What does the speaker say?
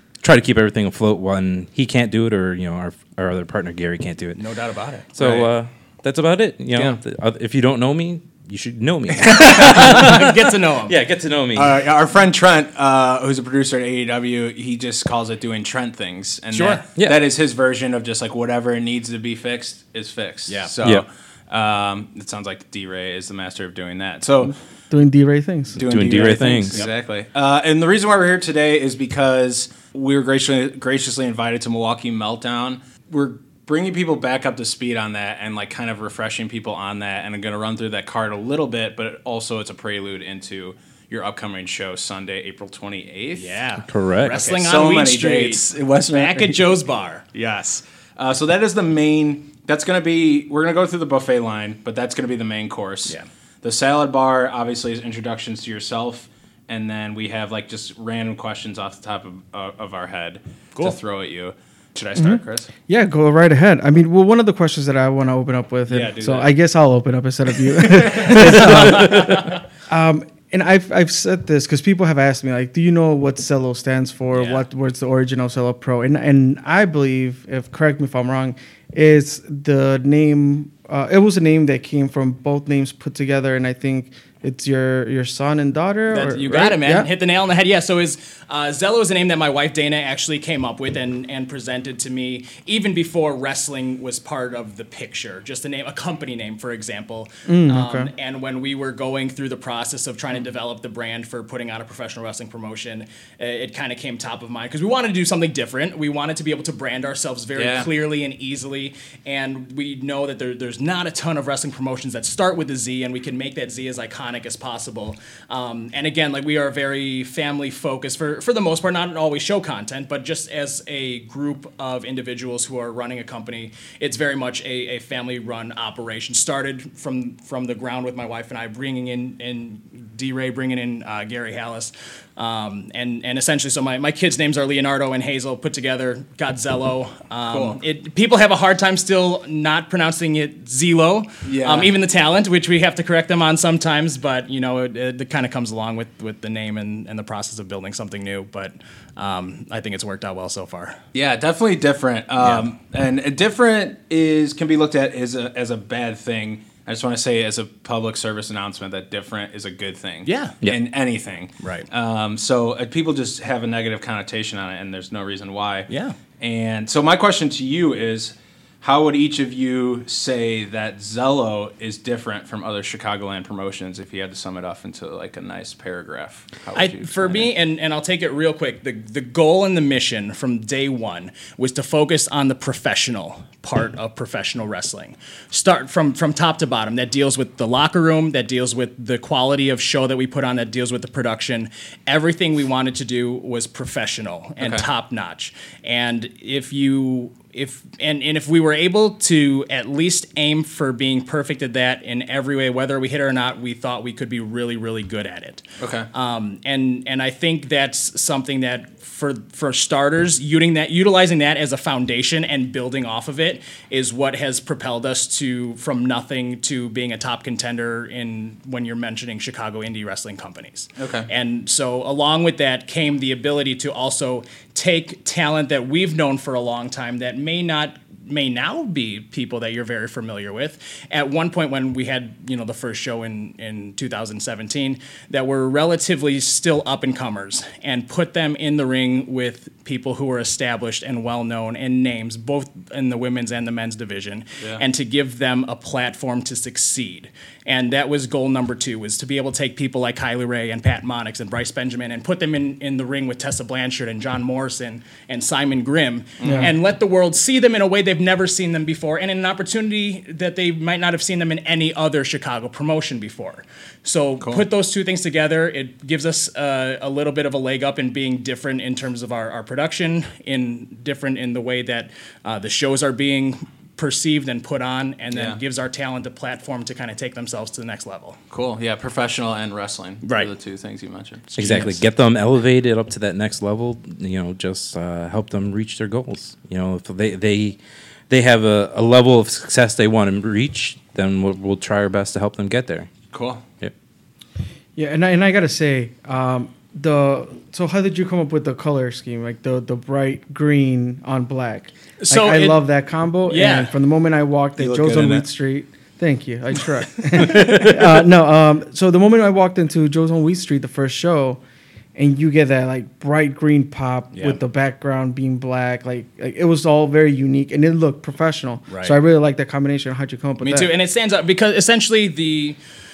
try to keep everything afloat when he can't do it, or you know, our our other partner Gary can't do it. No doubt about it. So Right. uh, that's about it. You know, Yeah. th- uh, if you don't know me, you should know me. Get to know him. yeah, get to know me. Uh, our friend Trent, uh, who's a producer at AEW, he just calls it doing Trent things, and Sure. that, Yeah. that is his version of just like whatever needs to be fixed is fixed. Yeah. So Um, it sounds like D Ray is the master of doing that. So Doing D-Ray things. Doing D-Ray things. exactly. Uh, and the reason why we're here today is because we were graciously graciously invited to Milwaukee Meltdown. We're bringing people back up to speed on that and like kind of refreshing people on that. And I'm going to run through that card a little bit, but also it's a prelude into your upcoming show Sunday, April 28th. Yeah. Correct. Wrestling Okay, on so Wheat many Street. dates in West Back at Joe's Bar. Yes. Uh, so that is the main. That's going to be. We're going to go through the buffet line, but that's going to be the main course. Yeah. The salad bar obviously is introductions to yourself, and then we have like just random questions off the top of, uh, of our head to throw at you. Should I start, Chris? Yeah, go right ahead. I mean, well, one of the questions that I want to open up with, and Yeah, do so that. I guess I'll open up instead of you. is, um, um, and I've I've said this because people have asked me like, do you know what Cello stands for? Yeah. What what's the origin of Cello Pro? And and I believe, if correct me if I'm wrong, is the name. Uh, it was a name that came from both names put together, and I think it's your your son and daughter. That- or- you got right? it, man. Yeah. Hit the nail on the head. Yeah. So is uh, Zello is a name that my wife Dana actually came up with and and presented to me even before wrestling was part of the picture. Just a name, a company name, for example. Mm, Um, okay. And when we were going through the process of trying to develop the brand for putting on a professional wrestling promotion, uh, it kind of came top of mind because we wanted to do something different. We wanted to be able to brand ourselves very Yeah. clearly and easily. And we know that there, there's not a ton of wrestling promotions that start with a Z, and we can make that Z as iconic as possible. Um, and again, like we are very family focused for, for the most part, not always show content, but just as a group of individuals who are running a company, it's very much a, a family run operation. Started from from the ground with my wife and I, bringing in and D Ray, bringing in uh, Gary Hallis, um, and and essentially, so my, my kids' names are Leonardo and Hazel put together. Got Zello. Um, It people have a hard time still not pronouncing it Zelo. Yeah. Um, even the talent, which we have to correct them on sometimes, but you know, it, it, kind of comes along with with the name and and the process of building something new. But um, I think it's worked out well so far. Yeah, definitely different. Um, And a different is can be looked at as a, as a bad thing. I just want to say, as a public service announcement, that different is a good thing. Yeah. Yeah. In anything. Right. Um, so uh, people just have a negative connotation on it, and there's no reason why. Yeah. And so my question to you is, How would each of you say that Zello is different from other Chicagoland promotions? If you had to sum it up into like a nice paragraph, how would I, you for explain me, it? and, and I'll take it real quick. The the goal and the mission from day one was to focus on the professional part of professional wrestling. Start from from top to bottom. That deals with the locker room. That deals with the quality of show that we put on. That deals with the production. Everything we wanted to do was professional and Okay. top notch. And if you if and, and if we were able to at least aim for being perfect at that in every way, whether we hit it or not, we thought we could be really, really good at it. Okay. Um, and and I think that's something that for for starters, uting that utilizing that as a foundation and building off of it is what has propelled us to from nothing to being a top contender in when you're mentioning Chicago indie wrestling companies. Okay. And so along with that came the ability to also take talent that we've known for a long time that may not may now be people that you're very familiar with. At one point when we had, you know, the first show in in 2017 that were relatively still up and comers and put them in the ring with people who were established and well known and names both in the women's and the men's division Yeah. and to give them a platform to succeed. And that was goal number 2 was to be able to take people like Kylie Ray and Pat Monix and Bryce Benjamin and put them in in the ring with Tessa Blanchard and John Morrison and Simon Grimm and let the world see them in a way they've never seen them before and in an opportunity that they might not have seen them in any other Chicago promotion before. So put those two things together, it gives us uh, a little bit of a leg up in being different in terms of our, our production, in different in the way that uh, the shows are being perceived and put on, and then Yeah. gives our talent a platform to kind of take themselves to the next level. Cool. Yeah, professional and wrestling. Right. Are the two things you mentioned. Exactly. Get them elevated up to that next level. You know, just uh, help them reach their goals. You know, if they they they have a, a level of success they want to reach, then we'll, we'll try our best to help them get there. Cool. Yep. Yeah, and I, and I gotta say, um, the so how did you come up with the color scheme, like the the bright green on black? Like, So I it- love that combo. Yeah. and from the moment I walked You at look Joe's good on in Wheat it. Street. Thank you. I try. uh, no, um, so the moment I walked into Joe's on Wheat Street, the first show, and you get that like bright green pop Yeah. with the background being black, like, like it was all very unique and it looked professional. Right. So I really like that combination. How'd you come up with Me that? too, and it stands out because essentially the